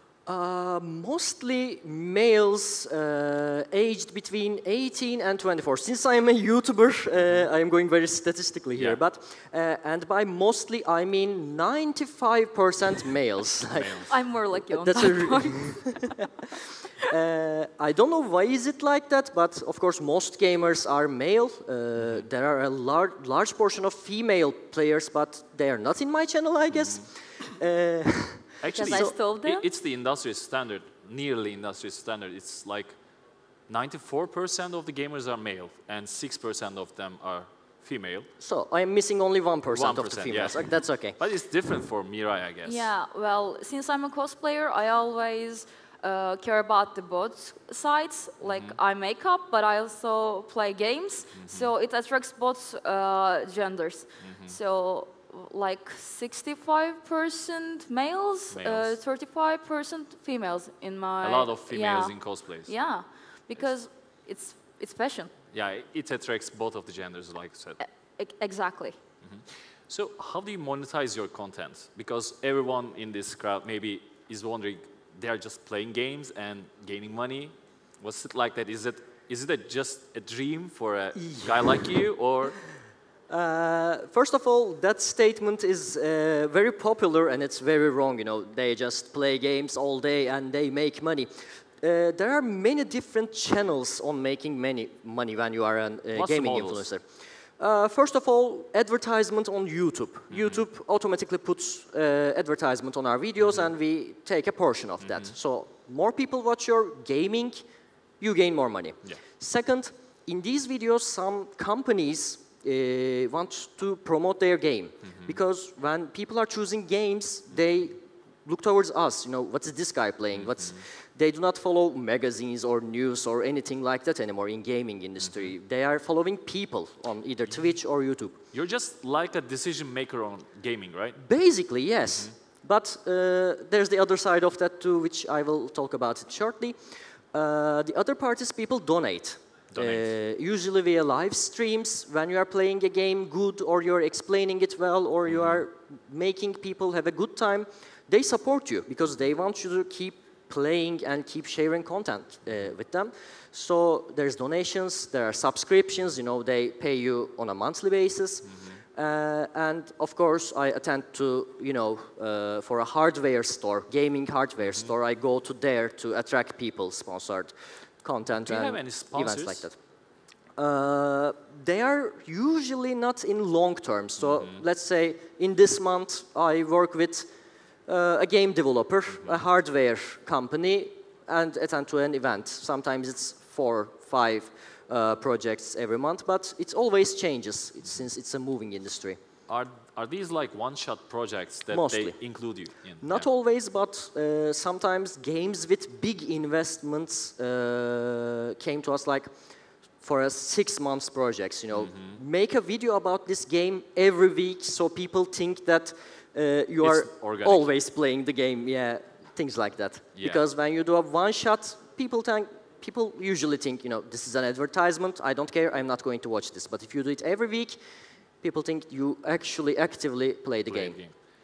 Uh, mostly males uh, aged between 18 and 24. Since I am a YouTuber, uh, I am going very statistically here, yeah. but uh, and by mostly I mean 95% males. males. I'm more like you. That's a uh, I don't know why is it like that, but of course most gamers are male. Uh, there are a large large portion of female players, but they are not in my channel, I guess. Mm. Actually, I stole them? it's the industry standard, nearly industry standard. It's like 94% of the gamers are male and 6% of them are female. So I'm missing only 1%, 1% of the females. Yeah. That's okay. But it's different for Miray, I guess. Yeah, well, since I'm a cosplayer, I always uh, care about the both sides. Like mm -hmm. I make up, but I also play games. Mm -hmm. So it attracts both uh, genders. Mm -hmm. So like 65% males, uh, 35% females in my. A lot of females yeah. in cosplays. Yeah, because it's it's passion. Yeah, it attracts both of the genders, like I said. E exactly. Mm -hmm. So, how do you monetize your content? Because everyone in this crowd maybe is wondering, they are just playing games and gaining money. What's it like that? Is it is it a, just a dream for a guy like you, or uh, first of all, that statement is uh, very popular and it's very wrong. You know, they just play games all day and they make money. Uh, there are many different channels on making many money when you are a uh, gaming influencer. Uh, first of all, advertisement on YouTube. Mm -hmm. YouTube automatically puts uh, advertisement on our videos mm -hmm. and we take a portion of mm -hmm. that. Mm-hmm. So more people watch your gaming, you gain more money. Yeah. Second, in these videos, some companies uh, want to promote their game. Mm -hmm. Because when people are choosing games, they look towards us. You know, what's this guy playing? What's mm-hmm. they do not follow magazines or news or anything like that anymore in gaming industry. Mm -hmm. They are following people on either Twitch or YouTube. You're just like a decision maker on gaming, right? Basically, yes. Mm -hmm. But uh, there's the other side of that too, which I will talk about it shortly. Uh, the other part is people donate. Uh, usually via live streams when you are playing a game good or you're explaining it well or you are making people have a good time they support you because they want you to keep playing and keep sharing content uh, with them. So there's donations, there are subscriptions. You know, they pay you on a monthly basis. Uh, and of course, I attend to, you know, uh, for a hardware store, gaming hardware store, I go to there to attract people, sponsored content Do you and have any events like sponsors? that. Uh, they are usually not in long term. So Mm-hmm. let's say in this month I work with uh, a game developer, Mm-hmm. a hardware company, and attend to an event. Sometimes it's four, five uh, projects every month, but it always changes since it's a moving industry. Are, are these like one-shot projects that Mostly. they include you in? Not Yeah. always, but uh, sometimes games with big investments uh, came to us like for a six months projects. You know, Mm-hmm. make a video about this game every week so people think that uh, you It's are organic. always playing the game. Yeah, things like that. Yeah. Because when you do a one shot, people think. People usually think, you know, this is an advertisement. I don't care. I'm not going to watch this. But if you do it every week, people think you actually actively play the Play game. game.